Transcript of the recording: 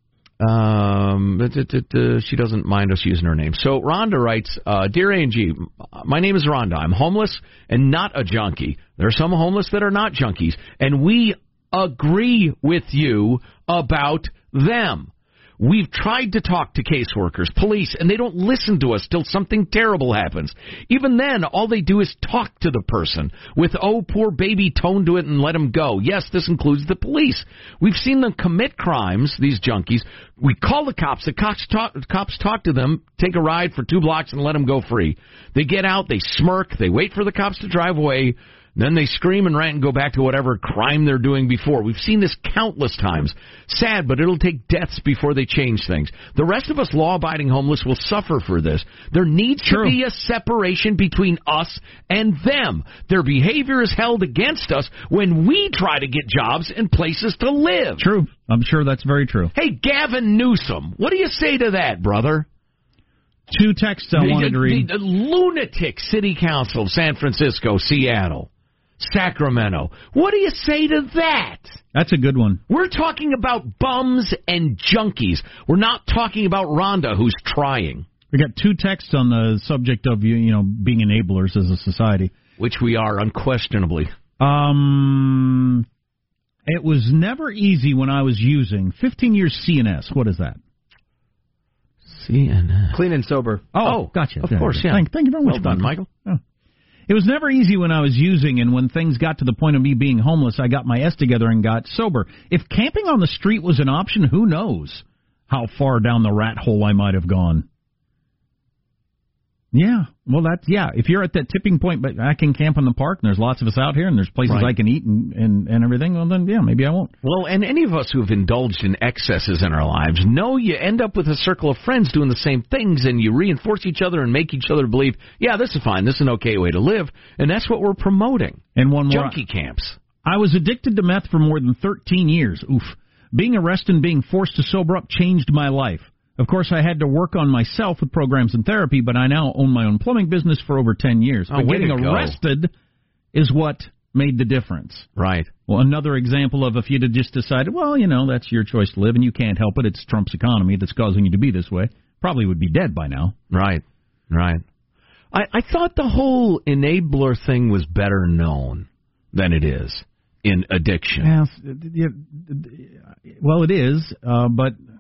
um, she doesn't mind us using her name. So Rhonda writes, uh, Dear A&G, my name is Rhonda. I'm homeless and not a junkie. There are some homeless that are not junkies, and we agree with you about them. We've tried to talk to caseworkers, police, and they don't listen to us till something terrible happens. Even then, all they do is talk to the person with, oh, poor baby, tone to it and let them go. Yes, this includes the police. We've seen them commit crimes, these junkies. We call the cops. The cops talk, cops talk to them, take a ride for two blocks, and let them go free. They get out, they smirk, they wait for the cops to drive away. Then they scream and rant and go back to whatever crime they're doing before. We've seen this countless times. Sad, but it'll take deaths before they change things. The rest of us law abiding homeless will suffer for this. There needs True. to be a separation between us and them. Their behavior is held against us when we try to get jobs and places to live. True. I'm sure that's very true. Hey, Gavin Newsom, what do you say to that, brother? Two texts I wanted to read. The, the lunatic city council of San Francisco, Seattle, Sacramento. What do you say to that? That's a good one. We're talking about bums and junkies. We're not talking about Rhonda, who's trying, We got two texts on the subject of you, you know, being enablers as a society. which we are unquestionably. Um, it was never easy when I was using 15 years CNS. What is that? CNN. Clean and sober. Oh, gotcha. of Yeah, course, yeah. Thank, thank you very much, Well done, Michael. Michael. Oh. It was never easy when I was using, and when things got to the point of me being homeless, I got my S together and got sober. If camping on the street was an option, who knows how far down the rat hole I might have gone. Yeah, well, that's yeah. If you're at that tipping point, but I can camp in the park, and there's lots of us out here, and there's places Right. I can eat and, and and everything. Well, then yeah, maybe I won't. Well, and any of us who have indulged in excesses in our lives know you end up with a circle of friends doing the same things, and you reinforce each other and make each other believe, yeah, this is fine, this is an okay way to live, and that's what we're promoting. And one more. Junkie camps. I was addicted to meth for more than 13 years. Oof. Being arrested and being forced to sober up changed my life. Of course, I had to work on myself with programs and therapy, but I now own my own plumbing business for over 10 years. Oh, but getting arrested is what made the difference. Right. Well, another example of if you'd have just decided, well, you know, that's your choice to live and you can't help it. It's Trump's economy that's causing you to be this way. Probably would be dead by now. Right. Right. I, I thought the whole enabler thing was better known than it is in addiction. Yes, well, it is, uh, but